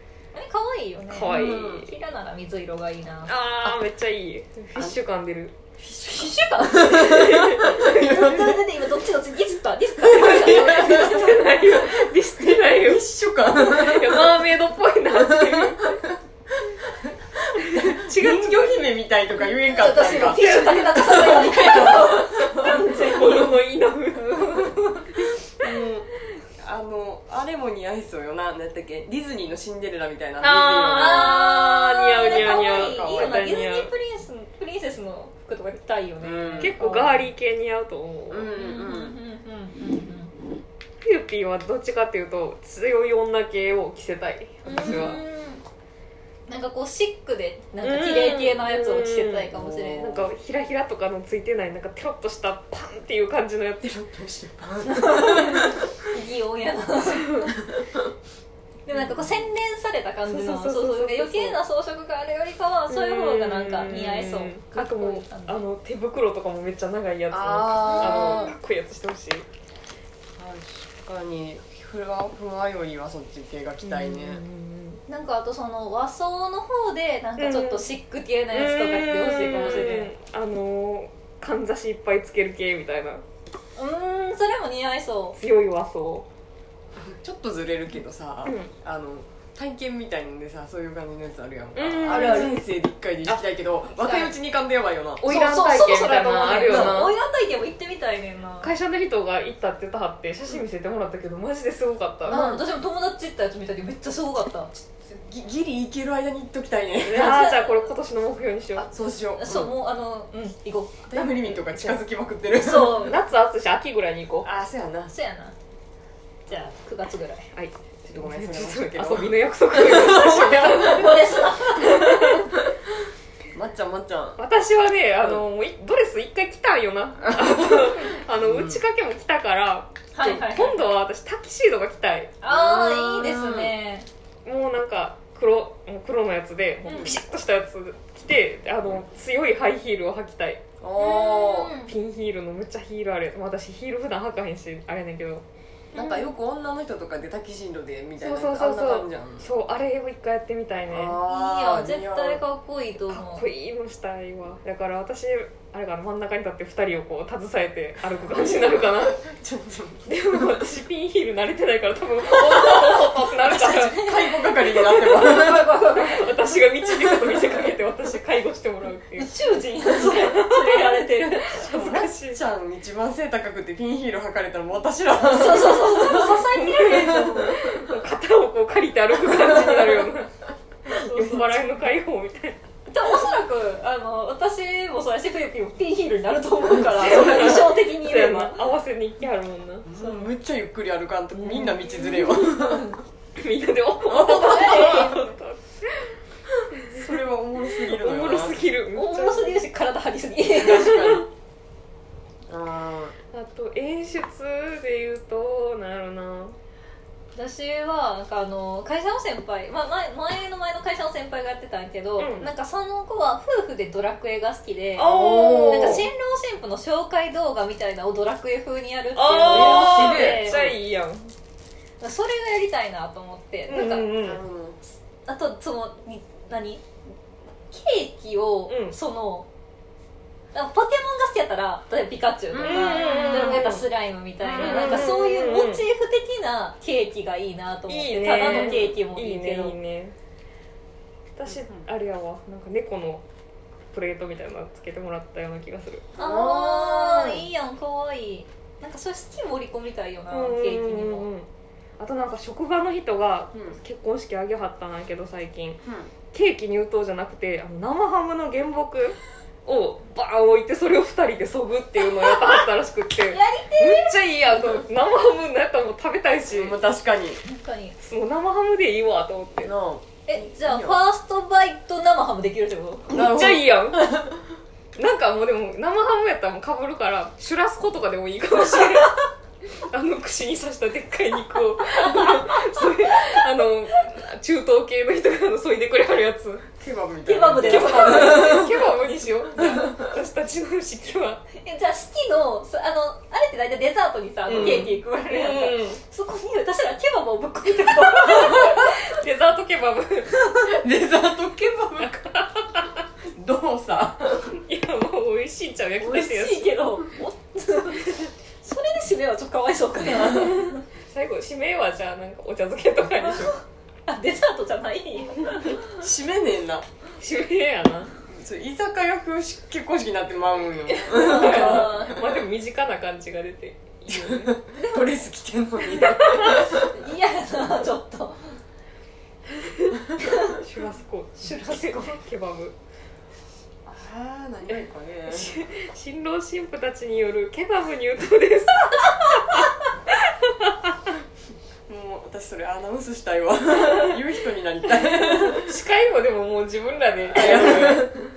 あれ可愛いよね可愛いうんキラなら水色がいいなあーめっちゃいいフィッシュ感出る 一週間 今どっちどっちディスったディスったディスっ出ないよディスってないよい一緒か。人やマーメイドっぽいなっていう違う違う魚姫みたいとか言えんたかった私ん今かティ。ッシュだけだったからね完全に物のいいなうんあのあれも似合いそうよな。なんだったっけディズニーのシンデレラみたいな。あー似合う似合う似合う可愛いいよなデ絶対ィズ似ニ合うープリンスプリンセスの服とか着たいよねうん結構ガーリー系似合うと思う、うんううんうんうんうんうんんピューピーはどっちかっていうと強い女系を着せたい私は、うんなんかこうシックでなんか綺麗系なやつを着せたいかもしれうんなんかひらひらとかのついてないなんかテロッとしたパンっていう感じのやつテロッとしてパン。いい親なでもなんかこう洗練された感じのそそううそそうそううそう余計な装飾があるよりかはそういう方がなんか似合いそうなかんっかこもいうい感じあの手袋とかもめっちゃ長いやつのああーのかっこいいやつしてほしい確かにふわふわよりはそっち系が着たいねうんなんかあとその和装の方でなんかちょっとシック系なやつとか着てほしいかもしれないうんあのかんざしいっぱいつける系みたいなうんそれも似合いそ強い和装ちょっとずれるけどさ、うんあの体験みたいのでさそういう感じのやつあるやんか、うんあるある人生で一回で行きたいけどあ若いうちに行かんでやばいよなう花魁体験みたいなのあるよなオイラン体験も行ってみたいねんな会社の人が行ったって言ったはって写真見せてもらったけどマジですごかったうん私も友達行ったやつ見たけどめっちゃすごかったぎギリ行ける間に行っときたいねあーじゃあこれ今年の目標にしよあうそうしようそううんもうあのうん行こタイムリミットが近づきまくってるうそう夏暑いし秋ぐらいに行こあそうやなそうやなじゃあ9月ぐらいうはいちょっとごめんそれは申し訳ない遊びの 約束私ここですなまっちゃんまっちゃんはねあの、もういドレス一回着たん よなあのうん打ち掛けも着たから、はいはい今度は私タキシードが着たいああいいですねもうなんか黒もう黒のやつでうんピシッとしたやつ着てあの強いハイヒールを履きたいおーピンヒールのむっちゃヒールあれ私ヒール普段履かへんしあれやねんけどなんかよく女の人とかでタキシードでみたいなそうそうそうそうあんな感じやんそうあれを一回やってみたいねいいあよー絶似合対うかっこいいとか思っうこいいのしたいわだから私あれかな真ん中に立って2人をこう携えて歩く感じになる かなちょっとでも私ピンヒール慣れてないから多分おっとおっとおっとってな るから 介護係になってもらう私が道 でこと見せかけて私介護してもらうってい宇う宙人やつ連れられてる恥ずかししいちゃん一番背高くてピンヒール履かれたの私らそうそうそうそうそこ支えてられへんと思う肩をこう借りて歩く感じになるような酔っ払いの解放みたいでもおそらくあの私もそうやしフゆぴもピンヒールになると思う から印象的にな言そうやえなば合わせに行きはるもんなむっちゃゆっくり歩かんとみんな道連れよみんなでおおおおそれはおもろすぎるおのよもなろすぎるおもろすぎるし体張りすぎ確かにああと演出で言うとなんやろな私はなんかあの会社の先輩、まあ、前前の前の会社の先輩がやってたんやけど、うんなんかその子は夫婦でドラクエが好きでなんかおー新郎新婦の紹介動画みたいなのをドラクエ風にやるっていうのをあやーってめてっちゃいいやんそれがやりたいなと思って、なんかうあんなるほどあとそのに何ケーキを、うんそのあポケモンが好きやったら例えばピカチュウとか、うんなんかやったらスライムみたいな,、うんなんかそういうモチーフ的なケーキがいいなと思っていいねただのケーキもいいいいけねどいいね私あれやわなんか猫のプレートみたいなのつけてもらったような気がするあうーんいいやんかわいいなんかそれ好き盛り込みたいよなケケーキにもあとなんか職場の人がうん結婚式あげはったんやけど最近ケーキ入刀じゃなくてあの生ハムの原木をバーン置いてそれを2人でそぐっていうのをやったはったらしくってめっ やりちゃいいやんと思って生ハムのやったらもう食べたいしうんまもあ確かにてえかにう生ハムでいいわと思ってなあえじゃあいいフよァーストバイト生ハムできるってことめっちゃいいやんなんかもうでも生ハムやったらもうかぶるからシュラスコとかでもいいかもし れないあの串に刺したでっかい肉をそれあの中東系の人があのそいでくれはるやつケバブみたいケなバブでケやバっブたのケバブにしよう私たちの式はえじゃあ式のそあのあれって大体デザートにさあのうんケーキ配られるやんか、デそこに私らケバブをぶっ込んでるザートケバブいデザートケバブかどうさやもう 美味しいんちゃう焼き美た味てやしいしけどおそれで締めはちょっとかわいそうかな最後締めはじゃあなんかお茶漬けとかにし よあデザートじゃない締めねえなう締めやなそれ居酒屋風結婚式になってまうんよあまあでも身近な感じが出ていいよねドレス着てんのにー嫌やなちょっとシュラスコシュラスコケバブああ何がいいかね新郎新婦たちによるケバブ入刀ですもう私それアナウンスしたいわ 言う人になりたい司会もでももう自分らでや